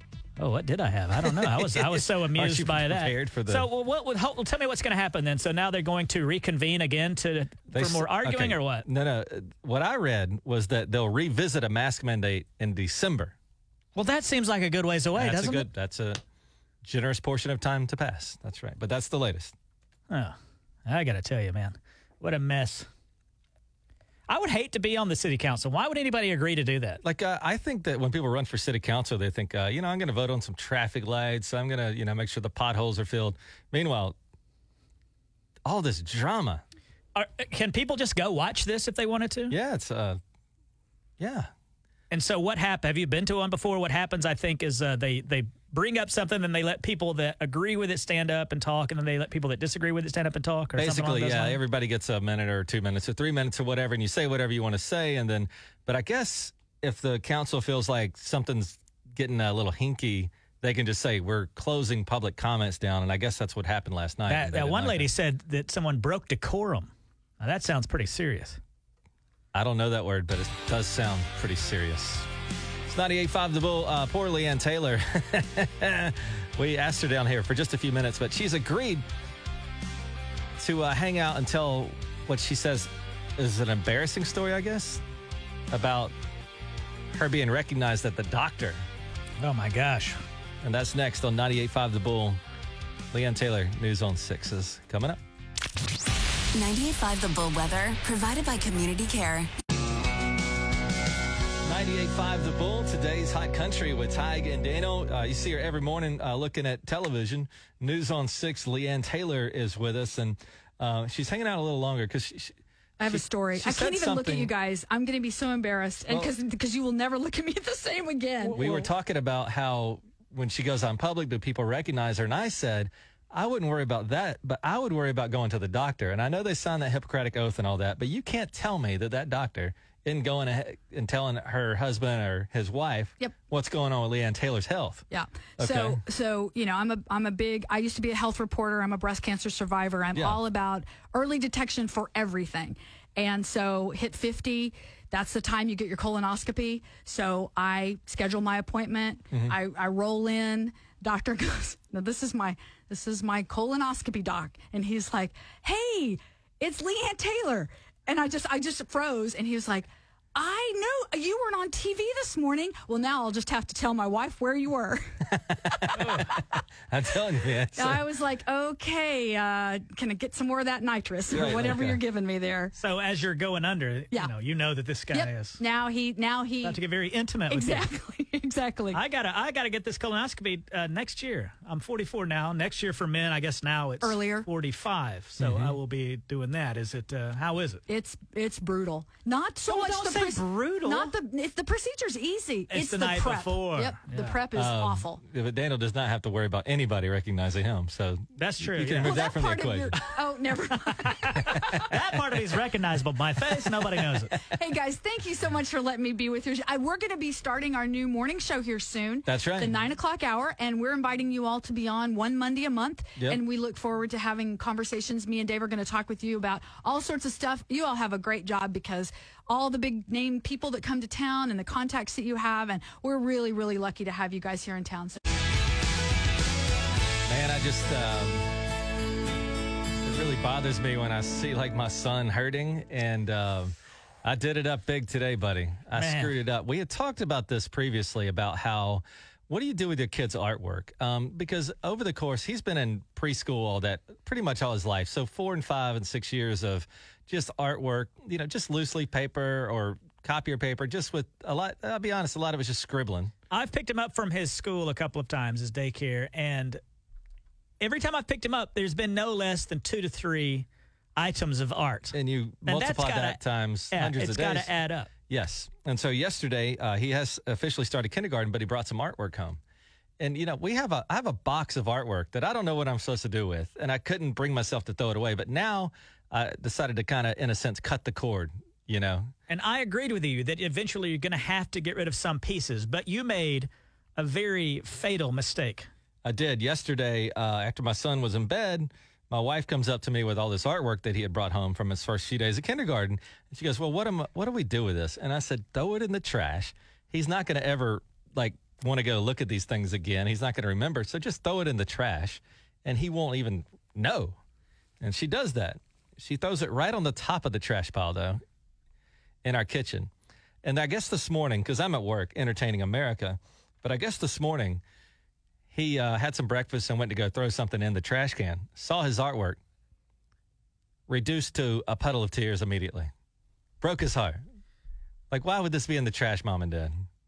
Oh, what did I have? I don't know. I was I was so Aren't amused you by that. prepared for the- So well, what, would well, tell me what's going to happen then? So now they're going to reconvene again to They for s- more arguing okay. or what? No, no. uh, What I read was that they'll revisit a mask mandate in December. Well, that seems like a good ways away, that's doesn't a good. That's a generous portion of time to pass. That's right. But that's the latest. it? Oh, I got to tell you, man, what a mess. I would hate to be on the city council. Why would anybody agree to do that? Like uh, I think that when people run for city council, they think, uh, you know, I'm going to vote on some traffic lights. I'm going to, you know, make sure the potholes are filled. Meanwhile, all this drama. Are, can people just go watch this if they wanted to? Yeah, it's uh, yeah. And so, what happened? Have you been to one before? What happens, I think, is uh, they they bring up something, then they let people that agree with it stand up and talk, and then they let people that disagree with it stand up and talk. Or something along Basically, those yeah, lines? everybody gets a minute or two minutes or three minutes or whatever, and you say whatever you want to say. And then, but I guess if the council feels like something's getting a little hinky, they can just say, we're closing public comments down. And I guess that's what happened last night. That, and they that didn't one like lady it. said that someone broke decorum. Now, that sounds pretty serious. I don't know that word, but it does sound pretty serious. It's 98.5 The Bull. Uh, poor Leanne Taylor. we asked her down here for just a few minutes, but she's agreed to uh, hang out and tell what she says is an embarrassing story, I guess, about her being recognized at the doctor. Oh, my gosh. And that's next on 98.5 The Bull. Leanne Taylor, News on Sixes, coming up. 98.5 The Bull Weather, provided by Community Care. 98.5 The Bull, today's hot country with Tig and Dano. Uh, you see her every morning uh, looking at television. News on 6, Leanne Taylor is with us, and uh, she's hanging out a little longer because she, she- I have a she- story. she I said can't even look at something- you guys. I'm going to be so embarrassed, and Well- because you will never look at me the same again. We were talking about how when she goes out in public, do people recognize her? And I said, I wouldn't worry about that, but I would worry about going to the doctor. And I know they signed that Hippocratic oath and all that, but you can't tell me that that doctor isn't going ahead and telling her husband or his wife Yep. what's going on with Leanne Taylor's health. Yeah. Okay. So so you know, I'm a I'm a big I used to be a health reporter, I'm a breast cancer survivor. I'm Yeah. all about early detection for everything. And so hit 50, that's the time you get your colonoscopy. So I schedule my appointment. Mhm. I I roll in, doctor goes, "Now this is my this is my colonoscopy doc." And he's like, "Hey, it's Leanne Taylor." And I just I just froze and he was like, I know you weren't on TV this morning. Well, now I'll just have to tell my wife where you were. I'm telling you, man. Now, I was like, okay, uh, can I get some more of that nitrous or Right, whatever okay. you're giving me there? So as you're going under, Yeah. you know, you know that this guy Yep. is Now he, now he, about to get very intimate with you. exactly, exactly. I gotta, I gotta get this colonoscopy uh, next year. I'm 44 now. Next year for men, I guess now it's earlier 45. So Mm-hmm. I will be doing that. Is it? Uh, how is it? It's it's brutal. Not so No, much Oh, don't the say brutal. Not the it's, the procedure's easy. It's the night prep. before. Yep, the Yeah. Oh. prep is Um, awful. But Daniel does not have to worry about anybody recognizing him. So that's true. You can remove that, from the equation. oh, never. That part of me is recognizable. My face, nobody knows it. hey guys, thank you so much for letting me be with you. I, we're going to be starting our new morning show here soon. That's right. the nine o'clock hour, and we're inviting you all to be on one Monday a month. Yep. And we look forward to having conversations. Me and Dave are going to talk with you about all sorts of stuff. You all have a great job because all the big name people that come to town and the contacts that you have, and we're really, really lucky to have you guys here in town. So- Man, I just um, it really bothers me when I see like my son hurting, and um, I did it up big today, buddy. I Man. screwed it up. We had talked about this previously about how what do you do with your kid's artwork? Um, because over the course, he's been in preschool all that pretty much all his life. So four and five and six years of just artwork, you know, just loosely paper or copier paper, just with a lot. I'll be honest, a lot of it's just scribbling. I've picked him up from his school a couple of times, his daycare, and every time I've picked him up, there's been no less than two to three items of art. And you multiply that times hundreds of It's got days. to add up. Yes. And so yesterday, uh, he has officially started kindergarten, but he brought some artwork home. And you know, we have a I have a box of artwork that I don't know what I'm supposed to do with, and I couldn't bring myself to throw it away. But now I decided to kind of, in a sense, cut the cord. You know, And I agreed with you that eventually you're going to have to get rid of some pieces, but you made a very fatal mistake. I did yesterday uh, after my son was in bed. My wife comes up to me with all this artwork that he had brought home from his first few days of kindergarten, and she goes, "Well, what am I- what do we do with this?" And I said, "Throw it in the trash. He's not going to ever like want to go look at these things again. He's not going to remember. So just throw it in the trash, and he won't even know." And she does that. She throws it right on the top of the trash pile, though, in our kitchen. And I guess this morning, because I'm at work entertaining America, but I guess this morning he uh, had some breakfast and went to go throw something in the trash can. Saw his artwork, reduced to a puddle of tears immediately. Broke his heart. Like, why would this be in the trash, mom and dad?